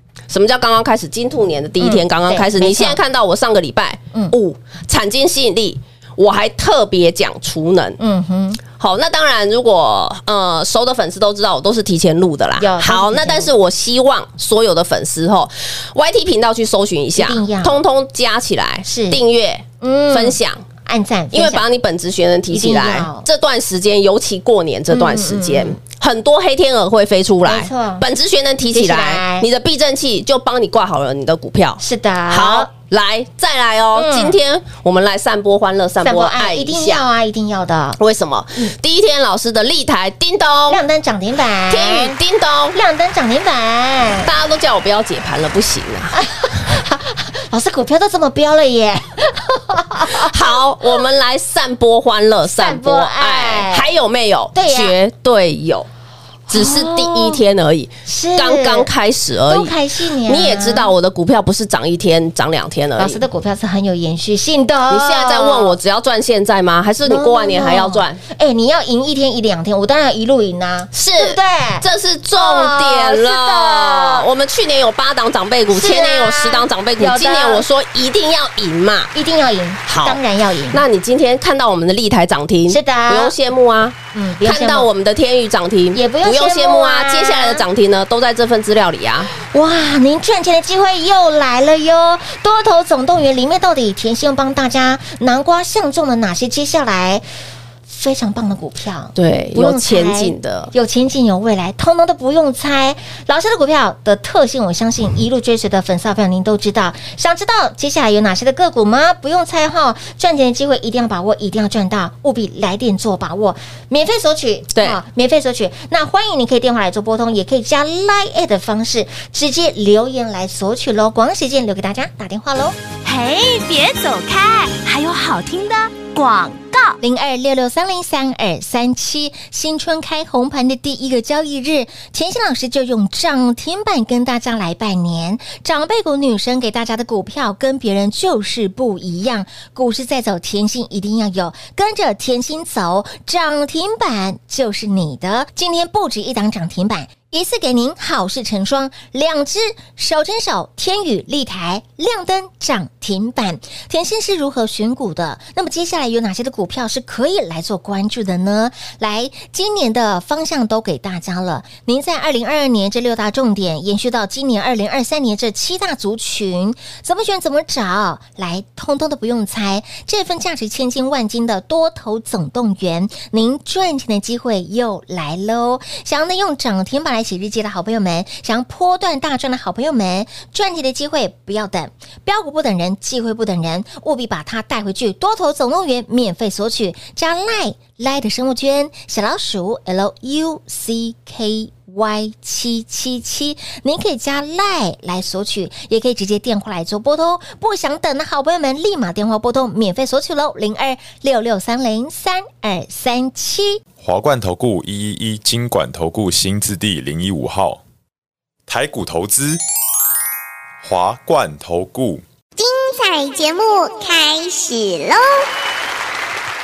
什么叫刚刚开始？金兔年的第一天嗯刚刚开始，对你现在没错看到我上个礼拜嗯五产经吸引力，我还特别讲储能。嗯哼，好，那当然，如果呃熟的粉丝都知道，我都是提前录的啦有都。是好，提前录那但是我希望所有的粉丝吼，YT 频道去搜寻一下一定要，通通加起来是订阅、嗯分享。按赞，因为分享把你本职学能提起一定来要，这段时间，尤其过年这段时间。嗯嗯很多黑天鹅会飞出来，没错本职学能提起提起来来，你的避震器就帮你挂好了你的股票。是的，好，，来再来哦！嗯今天我们来散播欢乐，散散播播爱爱一一定要下。啊，一定要的，为什么？第一天老师的立台叮咚，嗯亮灯涨停板，天宇叮咚，亮灯涨停板，大家都叫我不要解盘了，不行啊！老师股票都这么飙了耶，好，我们来散播欢乐，散啊散播播爱爱，还有没有？对呀绝对有，只是第一天而已，是刚刚开始而哦都已。开心年，你也知道，我的股票不是涨一天、涨两天而老已师。的股票是很有延续性的哦，你现在在问我，只要赚现在吗？还是你过完年还要赚？ No, no, no？哎、你要赢一天一两天，我当然要一路赢啊，是对不对？这是重点哦了是。的我们去年有八档长辈股，是啊前年有十档长辈股有的，今年我说一定要赢嘛。一定要赢，好当然要赢。那你今天看到我们的立台涨停，是的不用羡慕啊。嗯，不用看到羡慕我们的天宇涨停，也不用用羡羡慕慕啊啊，接下来的涨停呢，都在这份资料里啊。哇，您赚钱的机会又来了哟！多头总动员里面到底甜心帮大家南瓜相中了哪些？接下来非常棒的股票，对，不用有前景的猜，有前景、有未来，通通都不用猜。老师的股票的特性，我相信一路追随的粉丝好朋友您都知道。想知道接下来有哪些的个股吗？不用猜哈，赚钱的机会一定要把握，一定要赚到，务必来电做把握，免费索取，对啊免费索取。那欢迎你可以电话来做拨通，也可以加 Line at 的方式直接留言来索取喽。广告时间留给大家打电话喽。嘿，别走开，还有好听的广告。零二六六三零三二三七，新春开红盘的第一个交易日，甜心老师就用涨停板跟大家来拜年。长辈股女生给大家的股票跟别人就是不一样，股市在走，甜心一定要有，跟着甜心走，涨停板就是你的。今天不止一档涨停板。一次给您好事成双，两只手牵手，天宇立台亮灯涨停板。甜心是如何选股的？那么接下来有哪些的股票是可以来做关注的呢？来，今年的方向都给大家了。您在二零二二年这六大重点延续到今年二零二三年这七大族群，怎么选怎么找，来，通通都不用猜。这份价值千金万金的多头总动员，您赚钱的机会又来喽！想要呢用涨停板来写日记的好朋友们，想要波段大赚的好朋友们，赚钱的机会不要等，标股不等人，机会不等人，务必把它带回去。多头总动员免费索取，加赖赖的生物圈小老鼠 L U C K。Y 七七七，您可以加 Line 来索取，也可以直接电话来做拨通。不想等的好朋友们，立马电话拨通，免费索取喽，零二六六三零三二三七。华冠投顾一一一金管投顾新字第零一五号，台股投资，华冠投顾。彩节目开始喽！